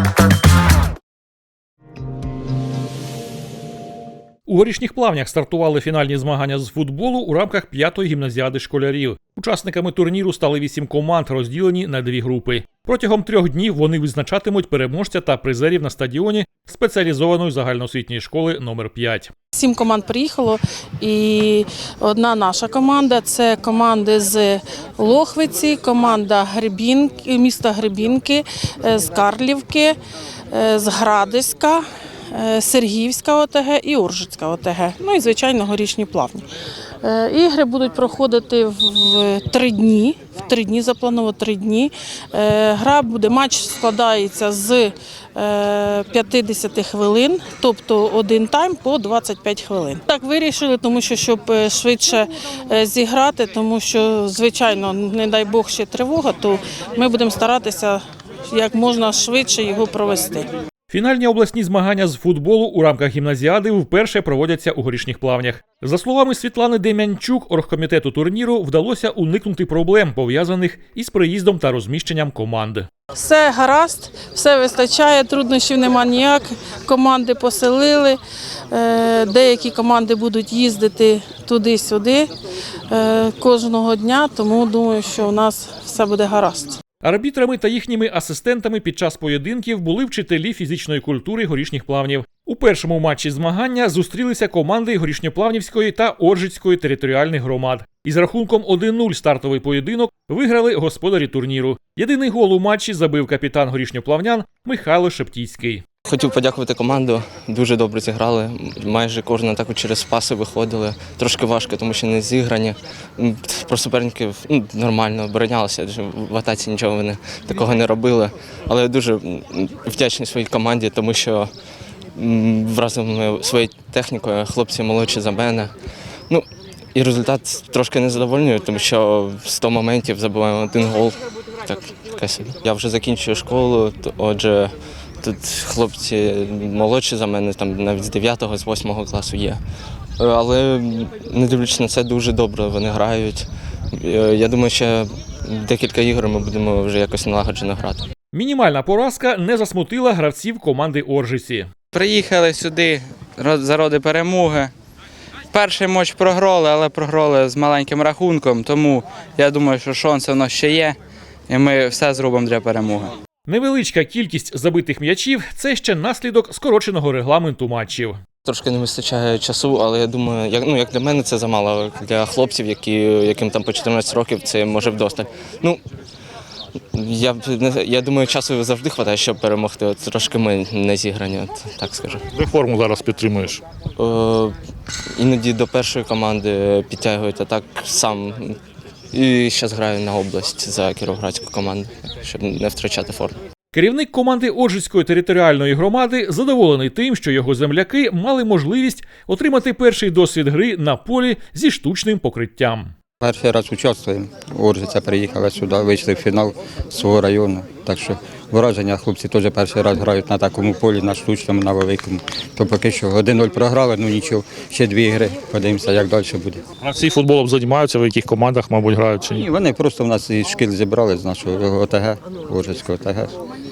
У горішніх плавнях стартували фінальні змагання з футболу у рамках п'ятої гімназіади школярів. Учасниками турніру стали вісім команд, розділені на дві групи. Протягом трьох днів вони визначатимуть переможця та призерів на стадіоні спеціалізованої загальноосвітньої школи номер 5 Сім команд приїхало, і одна наша команда це команди з Лохвиці, команда Гребінки, міста Гребінки, е, з Карлівки, е, з Градиська, Сергіївська ОТГ і Уржицька ОТГ. Ну і звичайно горішні плавні. Е, Ігри будуть проходити в три дні. В три дні заплановано три дні. Е, Гра буде матч складається з е, 50 хвилин, тобто один тайм по 25 хвилин. Так вирішили, тому що щоб е, швидше е, зіграти, тому що звичайно, не дай Бог ще тривога, то ми будемо старатися як можна швидше його провести. Фінальні обласні змагання з футболу у рамках гімназіади вперше проводяться у горішніх плавнях. За словами Світлани Дем'янчук, оргкомітету турніру вдалося уникнути проблем, пов'язаних із приїздом та розміщенням команд. Все гаразд, все вистачає, труднощів нема ніяк. Команди поселили. Е, Деякі команди будуть їздити туди-сюди е, кожного дня, тому думаю, що у нас все буде гаразд. Арбітрами та їхніми асистентами під час поєдинків були вчителі фізичної культури горішніх плавнів. У першому матчі змагання зустрілися команди горішньоплавнівської та Оржицької територіальних громад. Із рахунком 1-0 стартовий поєдинок виграли господарі турніру. Єдиний гол у матчі забив капітан горішньоплавнян Михайло Шептійський. Хотів подякувати команду. Дуже добре зіграли. Майже кожну атаку через паси виходили. Трошки важко, тому що не зіграні. Про суперників ну, нормально оборонялися. В атаці нічого вони такого не робили. Але я дуже вдячний своїй команді, тому що м, вразили своєю технікою. Хлопці молодші за мене. Ну, і результат трошки не задовольнює, тому що в 100 моментів забуваємо один гол. Так, таке собі. Я вже закінчую школу, отже, тут хлопці молодші за мене, там навіть з 9-го, з 8-го класу є. Але не дивлячись на це, дуже добре вони грають. Е, Я думаю, ще декілька ігор ми будемо вже якось налагоджено грати. Мінімальна поразка не засмутила гравців команди Оржиці. Приїхали сюди заради перемоги. Перший матч програли, але програли з маленьким рахунком, тому я думаю, що шанси в нас ще є, і ми все зробимо для перемоги. Невеличка кількість забитих м'ячів це ще наслідок скороченого регламенту матчів. Трошки не вистачає часу, але я думаю, як, ну, як для мене це замало, для хлопців, які, яким там по 14 років, це може вдосталь. Ну, я, б не- я думаю, часу завжди вистачає, щоб перемогти. От трошки ми не зіграні, от, так скажу. Ти форму зараз підтримуєш. Е, іноді до першої команди підтягують, а так сам. І зараз граю на область за кіровоградську команду, щоб не втрачати форму. Керівник команди Оржицької територіальної громади задоволений тим, що його земляки мали можливість отримати перший досвід гри на полі зі штучним покриттям. Перший раз участвуємо. Оржиця приїхала сюди, вийшли в фінал свого району. Так що враження хлопці теж перший раз грають на такому полі, на штучному, на великому. То поки що 1-0 програли, ну нічого, ще дві ігри. Подивимося, як далі буде. Гравці футболом займаються, в яких командах, мабуть, грають чи Ні, ні. вони просто в нас із шкіл зібрали з нашого ОТГ, Оржицького ОТГ.